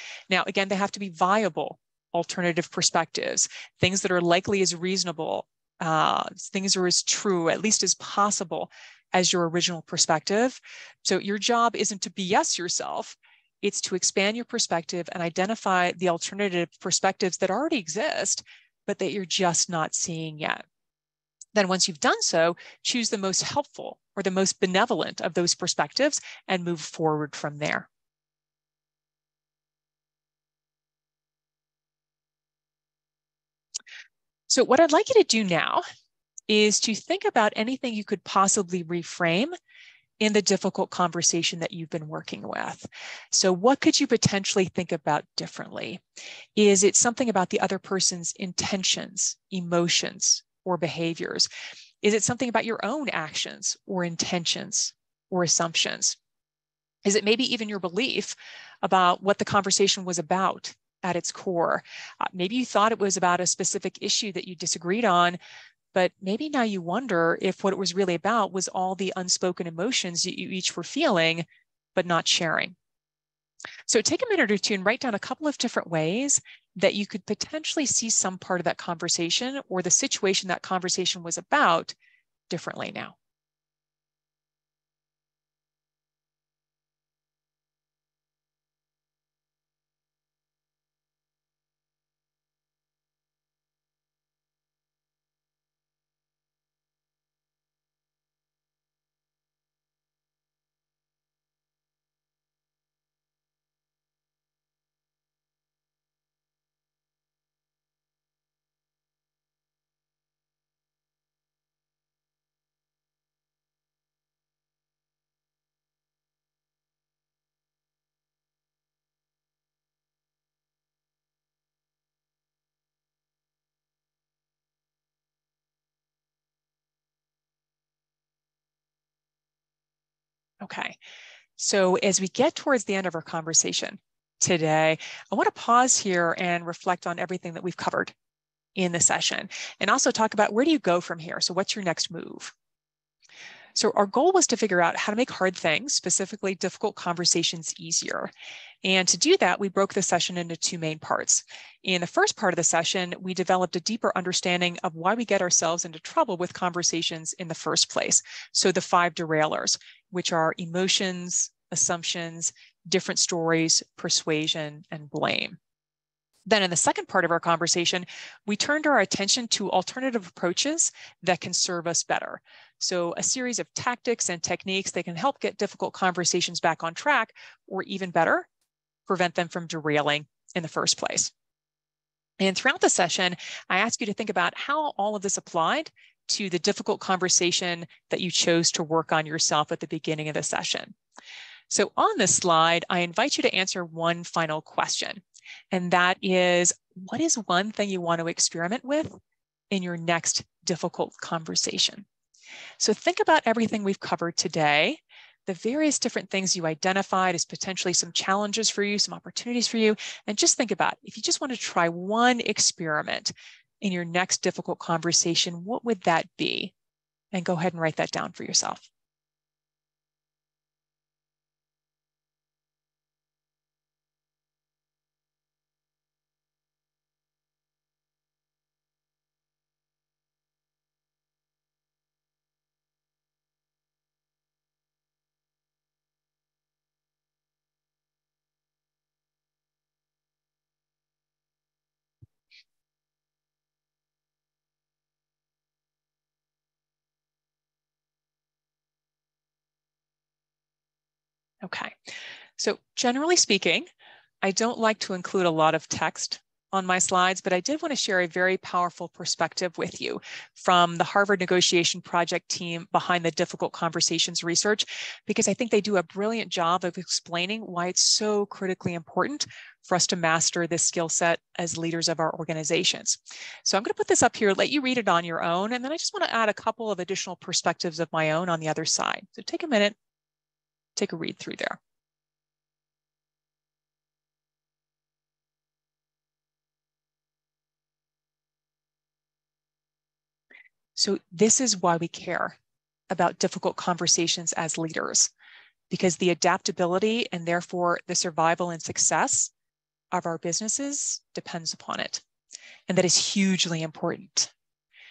Now, again, they have to be viable alternative perspectives, things that are likely as reasonable, uh, things are as true, at least as possible as your original perspective. So, your job isn't to BS yourself, it's to expand your perspective and identify the alternative perspectives that already exist, but that you're just not seeing yet. Then, once you've done so, choose the most helpful or the most benevolent of those perspectives and move forward from there. So, what I'd like you to do now is to think about anything you could possibly reframe in the difficult conversation that you've been working with. So, what could you potentially think about differently? Is it something about the other person's intentions, emotions, or behaviors? Is it something about your own actions or intentions or assumptions? Is it maybe even your belief about what the conversation was about at its core? Uh, maybe you thought it was about a specific issue that you disagreed on, but maybe now you wonder if what it was really about was all the unspoken emotions that you each were feeling, but not sharing. So take a minute or two and write down a couple of different ways that you could potentially see some part of that conversation or the situation that conversation was about differently now. Okay, so as we get towards the end of our conversation today, I want to pause here and reflect on everything that we've covered in the session and also talk about where do you go from here? So what's your next move? So our goal was to figure out how to make hard things, specifically difficult conversations, easier. And to do that, we broke the session into two main parts. In the first part of the session, we developed a deeper understanding of why we get ourselves into trouble with conversations in the first place. So the five derailers, which are emotions, assumptions, different stories, persuasion, and blame. Then in the second part of our conversation, we turned our attention to alternative approaches that can serve us better. So a series of tactics and techniques that can help get difficult conversations back on track, or even better, prevent them from derailing in the first place. And throughout the session, I ask you to think about how all of this applied to the difficult conversation that you chose to work on yourself at the beginning of the session. So on this slide, I invite you to answer one final question. And that is, what is one thing you want to experiment with in your next difficult conversation? So think about everything we've covered today, the various different things you identified as potentially some challenges for you, some opportunities for you, and just think about if you just want to try one experiment in your next difficult conversation, what would that be? And go ahead and write that down for yourself. Okay, so generally speaking, I don't like to include a lot of text on my slides, but I did want to share a very powerful perspective with you from the Harvard Negotiation Project team behind the Difficult Conversations research, because I think they do a brilliant job of explaining why it's so critically important for us to master this skill set as leaders of our organizations. So I'm going to put this up here, let you read it on your own, and then I just want to add a couple of additional perspectives of my own on the other side. So take a minute, take a read through there. So this is why we care about difficult conversations as leaders, because the adaptability and therefore the survival and success of our businesses depends upon it. And that is hugely important.